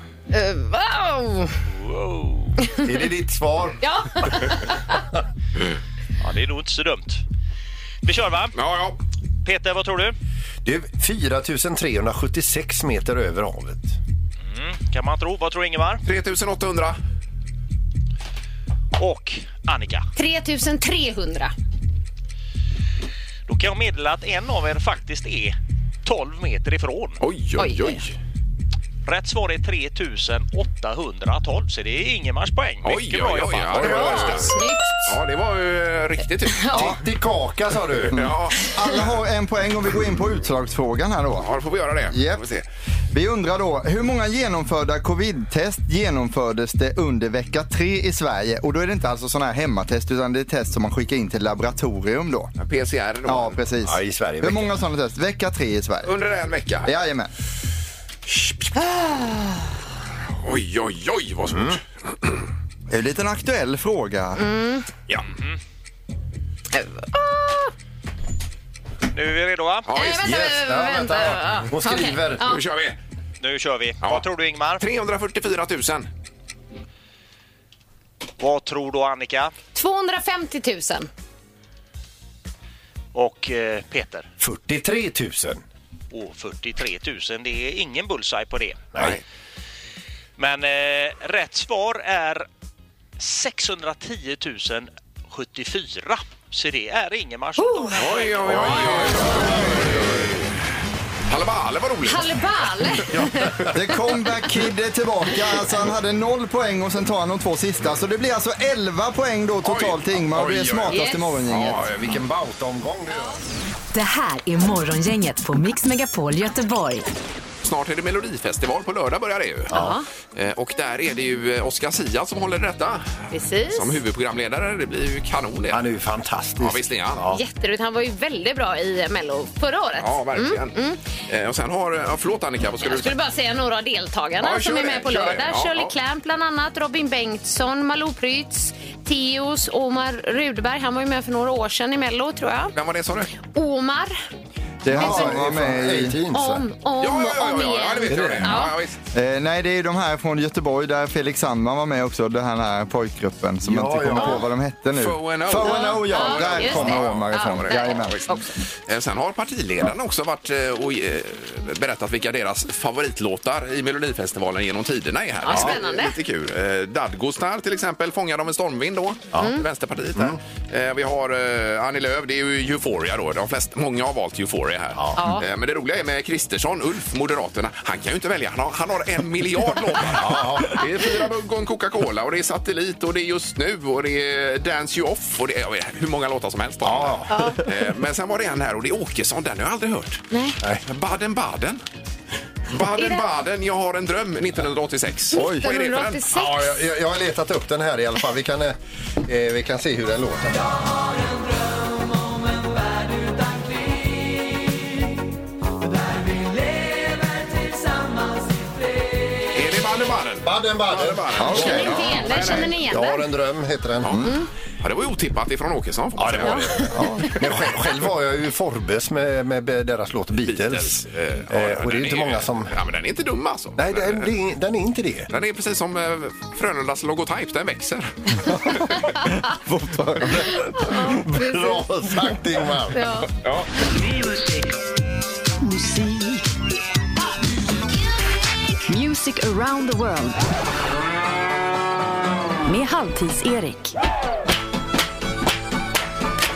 Eh, wow. Är det ditt svar? Ja, Ja, det är nog inte så dumt. Vi kör va? Ja, ja. Peter, vad tror du? Du, 4376 meter över havet. Kan man tro. Vad tror Ingemar? 3800. Och Annika? 3300. Då kan jag meddela att en av er faktiskt är 12 meter ifrån. Oj, oj, Oj, oj. oj. Rätt svar är 3812, så det är Ingemars poäng. Oj, Mycket oj, bra oj, jobbat. ja, det var värsta. Snyggt. Ja, det var ju eh, riktigt tur. Ja. Tittikaka sa du. Mm. Ja, Alla har en poäng och vi går in på utslagsfrågan här då. ja, då får vi göra det. Japp. Får vi se. Vi undrar då, hur många genomförda covid-test genomfördes det under vecka 3 i Sverige? Och då är det inte alltså sådana här hemmatest utan det är test som man skickar in till laboratorium då. PCR då. Ja, precis. Ja, i Sverige, Hur vecka- många sådana test? Vecka 3 i Sverige. Under en vecka. Jajamän. Oj, oj, oj, vad Mm. svårt. Det är en liten aktuell fråga. Ja. Nu är vi redo va? ja, Nej, visst. vänta, Yes, ja, vänta, vänta. Eh, vänta. Hon skriver. Okej, ja. Nu kör vi. nu kör vi. Vad tror du Ingmar? 344 000. Vad tror du Annika? 250 000. Och eh, Peter? 43 000. Åh, 43 000. Det är ingen bullseye på det. Nej. Men eh, rätt svar är 610 074. Så det är Ingemars. Oh! Oj, oj, oj, Halleballe var roligt. Halleballe! The comeback kid är tillbaka. Alltså han hade noll poäng och sen tar han de två sista. Så det blir alltså 11 poäng då totalt till Ingmar och Oj, blir oj, oj. smartast i morgongänget. Ja, vilken bautomgång det är. Det här är Morgongänget på Mix Megapol Göteborg. Snart är det Melodifestival. På lördag börjar det ju. Ja. Eh, Och där är det ju eh, Oscar Sia som håller detta. Precis. Som huvudprogramledare. Det blir ju kanon det. Han är ju fantastisk. Ja, visst är han. Jätteroligt. Han var ju väldigt bra i Mello förra året. Mm. Ja, verkligen. Eh, Och sen har... Ja, förlåt Annika, vad skulle Jag du säga? skulle bara säga några av deltagarna Ja, som kör är det, med på kör det. lördag. Ja, Shirley ja. Clamp bland annat, Robin Bengtsson, Malou Prytz, Theoz, Omar Rudberg. Han var ju med för några år sedan i Mello tror jag. Vem var det sa du? Omar. Det är han Vet som du- är med i... Om, om, om igen. Eh, nej, det är ju de här från Göteborg där Felix Sandman var med också, den här pojkgruppen som Ja, jag inte kommer ja. på vad de hette nu. Foe and O. Foe and O, ja. Där kommer Omar ifrån. Jajamän. Eh, Sen har partiledarna också varit eh, och eh, berättat vilka deras favoritlåtar i Melodifestivalen genom tiderna är här. Ja, spännande. Det är Lite kul. Eh, Dadgostar till exempel, Fångad av en stormvind då, Vänsterpartiet där. Eh, Vi har eh, Annie Lööf, det är ju Euphoria då. De flest, många har valt Euphoria här. Ja. Eh, Men det roliga är med Kristersson, Ulf, Moderaterna, han kan ju inte välja. Han har, han har en miljard låtar. Det är fyra mugg och en Coca-Cola och det är Satellit och det är Just nu och det är Dance You Off och det är jag vet, hur många låtar som helst. Ja. Eh, Men sen var det en här och det är Åkesson, den har jag aldrig hört. Nej. Baden-Baden. Baden-Baden, jag har en dröm 1986. Vad är det för en? Ja, jag- jag, jag har letat upp den här i alla fall. Vi kan, eh, eh, vi kan se hur den låter. Är det Baden-Baden? Baden-Baden. Ja, okej. Känner inte igen den, känner ni igen Jag har den? en dröm, heter den. Ja, det var ju otippat ifrån Åkesson. Ja, det var det. Men själv, själv var jag ju i Forbes med, med deras låt Beatles. Eh, och det är ju inte många som... Ja, men den är inte dum alltså. Nej, den, det är- den är inte det. Den är precis som eh, Frölundas logotyp, den växer. Mm. Bra sagt Ingmar! Ja. Ja. Musik. Music around the world. Med Halvtids-Erik.